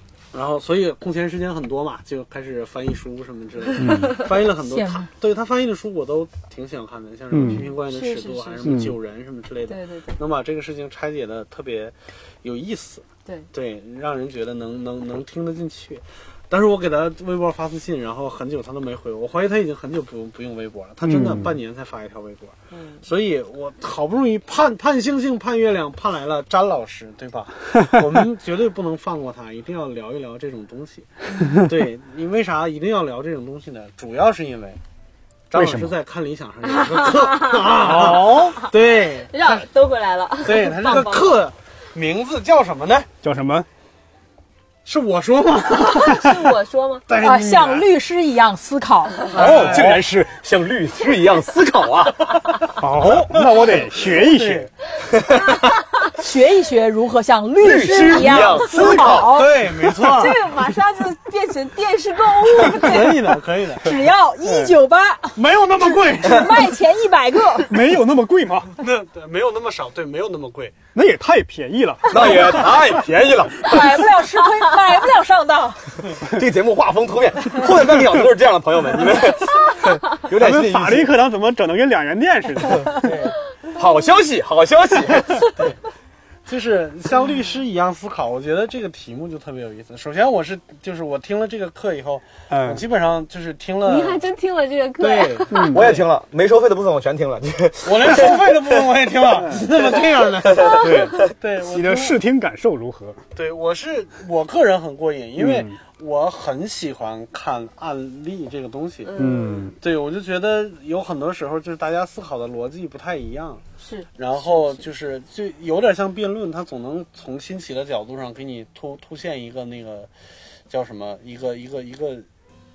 然后，所以空闲时间很多嘛，就开始翻译书什么之类嗯的，翻译了很多。羡慕他对他翻译的书我都挺喜欢看的，像什么《嗯批评官员的是尺是度》是还是什么《嗯九人》什么之类的，对对对能把这个事情拆解的特别有意思。对，对，让人觉得能能能听得进去。但是我给他微博发私信，然后很久他都没回我，我怀疑他已经很久不不用微博了，他真的嗯半年才发一条微博，所以我好不容易盼盼星星盼月亮盼来了詹老师，对 吧？我们绝对不能放过他，一定要聊一聊这种 东西。对你为啥一定要聊这种东西呢？主要是因为张老为什师么哦在看理想上有一个课啊，对让都回来了。对，他这个课名字叫什么呢？叫什么？是我说吗？ 是我说吗？但是啊，你像律师一样思考，哎哦，竟然是像律师一样思考啊！哦，那我得学一学。学一学如何像律律师师一一样样思思考。对，没错，这个马上就变成电视购物，可以的，可以的，只 要一九八，没有那么贵，卖钱一百 个， 没有那么贵吗？那对没有那么少，对，没有那么贵。那也太便宜了。那也太便宜了。买不了吃 亏，买不了上当。这个节目画风突变，后面半个小时都是这样的，朋友们，你们有咱点们心法律课堂怎么整的跟两元店似 的？好消息，好消息。就是像律师一样思考，我觉得这个题目就特别有意思。首先，我是就是我听了这个课以后，我嗯，基本上就是听了你，还真听了这个课呀？呃对我也听了，没收费的部分我全听了。 我连收费的部分我也听了，怎么这样呢？ 对，对，我你听的了视听感受如何？对，我是我个人很过瘾，因为嗯我很喜欢看案例这个东西。嗯，对，我就觉得有很多时候就是大家思考的逻辑不太一样，是然后就是就有点像辩论，它总能从新奇的角度上给你突凸现一个那个叫什么一个一个一个，